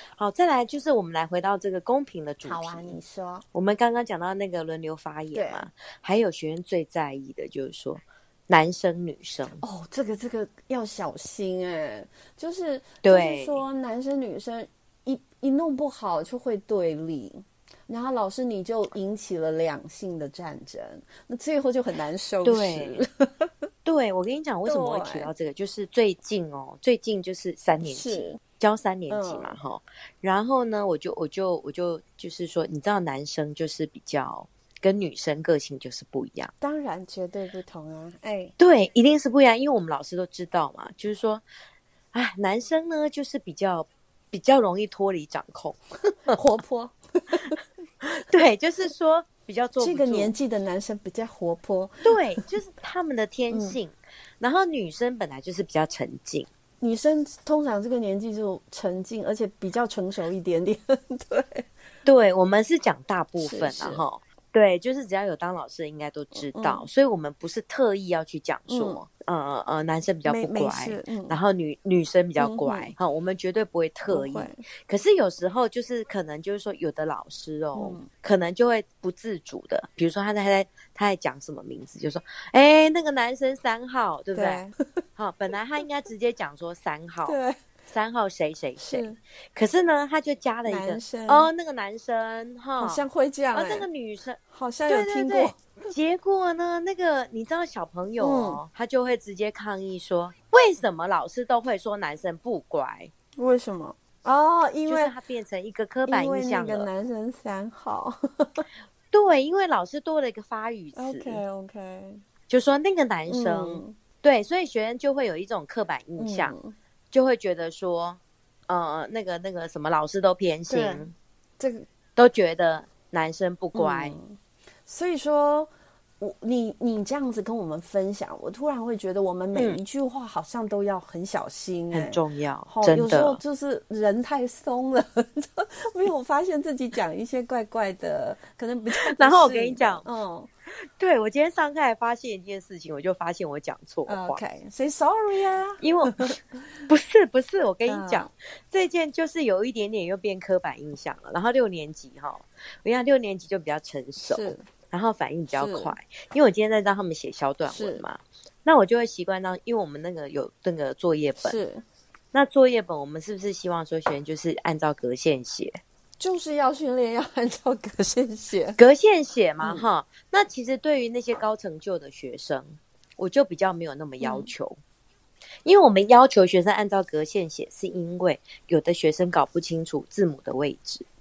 好，再来就是我们来回到这个公平的主题。好啊，你说。我们刚刚讲到那个轮流发言对嘛，还有学生最在意的就是说男生女生，哦，这个这个要小心哎、就是就对是说男生女生一一弄不好就会对立，然后老师你就引起了两性的战争，那最后就很难收对拾。对我跟你讲，为什么我会提对到这个，就是最近哦，最近就是嗯三年级是，教三年级嘛，哈、然后呢，我就我就我就就是说，你知道男生就是比较跟女生个性就是不一样， 当然绝对不同啊！ 哎，对，一定是不一样，因为我们老师都知道嘛，就是说，哎，男生呢就是比较比较容易脱离掌控， 活泼，对，就是说比较做不这个住年纪的男生比较活泼。 对，就是他们的嗯天性。然后女生本来就是比较沉静，女生通常这个年纪就沉静，而且比较成熟一点 点。对，对我们是讲大部分是嗯然是后对，就是只要有当老师的应该都知道，所以我们不是特意要去讲说，呃呃，男生比较嗯没不没乖事，，嗯，然后女女生比较嗯嗯乖，哈、我们绝对不会不特意。会可是有时候就是可能就是说，有的老师哦，嗯可能就会不自主的，比如说他在他在他在讲什么名字，就说，哎，那个男生三号，对不啊对？对好，本来他应该直接讲说三号，对三号谁谁谁，是。可是呢，他就加了一个男生哦，那个男生哈，好像会这样、哦欸，那个女生，好像有对听对过，对，结果呢，那个你知道小朋嗯友哦，他就会直接抗议说，为什么老师都会说男生不乖？为什么？哦，因就是为他变成一个刻板因印为那象个了，男生三号。对，因为老师多了一个发语词， OK OK，就说那个男生，嗯对，所以学生就会有一种刻板印象。嗯就会觉得说，呃，那个那个什么老师都偏对心，这个都觉得男生不乖。嗯所以说，我你你这样子跟我们分享，我突然会觉得我们每一句话好像都要很小心、哎很重要，哦，真有时候的。就是人太松了， 没有发现自己讲一些怪怪的，可能比较不然后我适跟你应讲嗯对我今天上课还发现一件事情，我就发现我讲错话。 ，OK，say sorry 啊，因为 我不是不是，我跟嗯你讲，这件就是有一点点又变刻板印象了。然后六年级哈，我想六年级就比较成熟，是然后反应比较是快。因为我今天在让他们写小短是文嘛，那我就会习惯到，因为我们那个有那个作业本，是，那作业本我们是不是希望说学员就是按照格线写？就是要训练要按照格线写，格线写嘛，嗯哈、那其实对于那些高成就的学生，我就比较没有那么要求，因为我们要求学生按照格线写，是因为有的学生搞不清楚字母的位置。